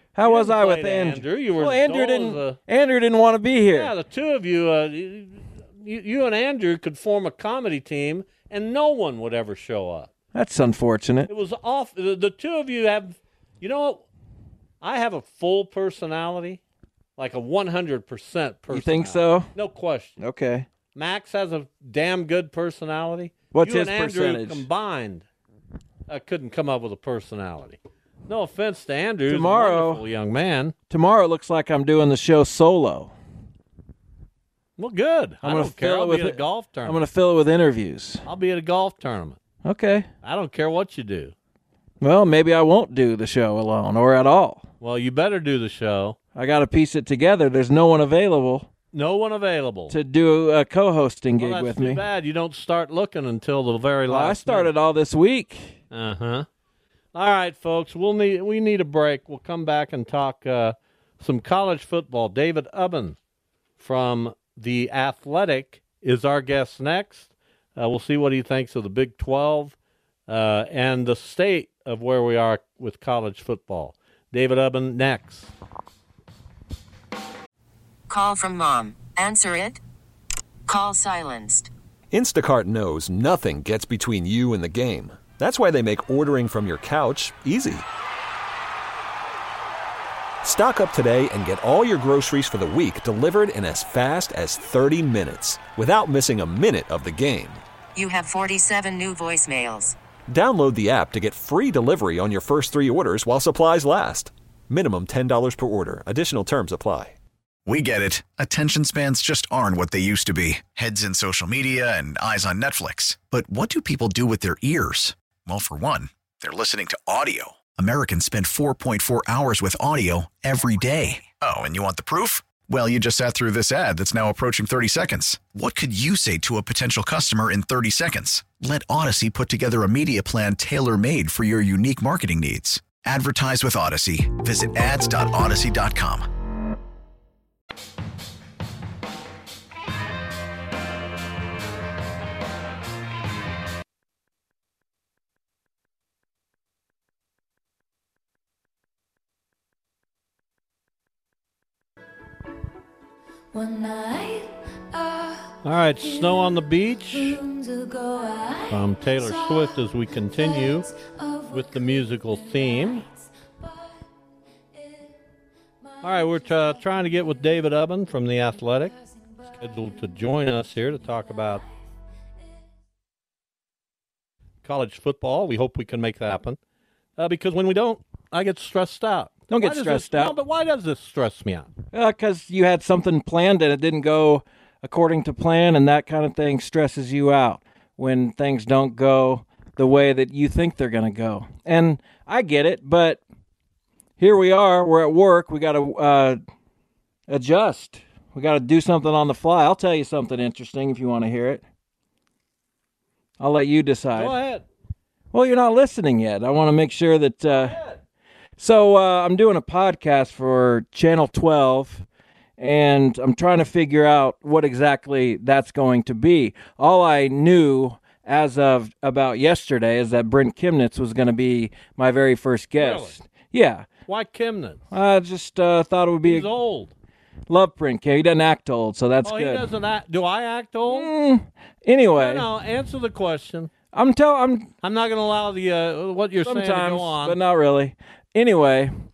How was I play with to Andrew? Andrew. You were well, Andrew dull didn't. as Andrew didn't want to be here. Yeah, the two of you, uh, you, you and Andrew could form a comedy team, and no one would ever show up. That's unfortunate. It was off. The, the two of you have, you know what? I have a full personality, like a 100% personality. You think so? No question. Okay. Max has a damn good personality. What's you his and Andrew percentage? combined? I couldn't come up with a personality. No offense to Andrew, he's a Tomorrow- wonderful young man. Tomorrow it looks like I'm doing the show solo. Well, good. I'm I gonna don't care. fill it I'll with be at a it- golf I'm tournament. going to fill it with interviews. I'll be at a golf tournament. Okay. I don't care what you do. Well, maybe I won't do the show alone or at all. Well, you better do the show. I got to piece it together. There's no one available No one available. to do a co-hosting well, gig that's with too me. bad. You don't start looking until the very Well, last. I started all this week. Uh huh. All right, folks. We'll need we need a break. We'll come back and talk uh, some college football. David Ubbin from the Athletic is our guest next. Uh, we'll see what he thinks of the Big Twelve uh, and the state of where we are with college football. David Ubbin next. Call from mom. Answer it. Call silenced. Instacart knows nothing gets between you and the game. That's why they make ordering from your couch easy. Stock up today and get all your groceries for the week delivered in as fast as 30 minutes without missing a minute of the game. You have 47 new voicemails. Download the app to get free delivery on your first three orders while supplies last. Minimum $10 per order. Additional terms apply. We get it. Attention spans just aren't what they used to be heads in social media and eyes on Netflix. But what do people do with their ears? Well, for one, they're listening to audio. Americans spend 4.4 hours with audio every day. Oh, and you want the proof? Well, you just sat through this ad that's now approaching 30 seconds. What could you say to a potential customer in 30 seconds? Let Odyssey put together a media plan tailor made for your unique marketing needs. Advertise with Odyssey. Visit ads.odyssey.com. One night, uh, All right, snow on the beach rooms ago, I from Taylor Swift as we continue with with the musical theme. All right, we're uh, trying to get with David Ubbin from The Athletic, scheduled to join us here to talk about college football. We hope we can make that happen uh, because when we don't, I get stressed out. Don't get does stressed this- out. No, but why does this stress me out? Because Uh, you had something planned and it didn't go according to plan, and that kind of thing stresses you out when things don't go the way that you think they're going to go. And I get it, but here we are. We're at work. We got to uh, adjust. We got to do something on the fly. I'll tell you something interesting if you want to hear it. I'll let you decide. Go ahead. Well, you're not listening yet. I want to make sure that. Uh, so uh, I'm doing a podcast for Channel 12, and I'm trying to figure out what exactly that's going to be. All I knew as of about yesterday is that Brent Kimnitz was going to be my very first guest. Yeah, Why Kimnan? I just uh, thought it would be. He's old. Love Brent Kim. He doesn't act old, so that's oh, he good. doesn't act. Do I act old? Anyway, No, no, answer the question. I'm telling. I'm I'm not going to allow the uh, what you're saying to sometimes, go on. but not really. Anyway,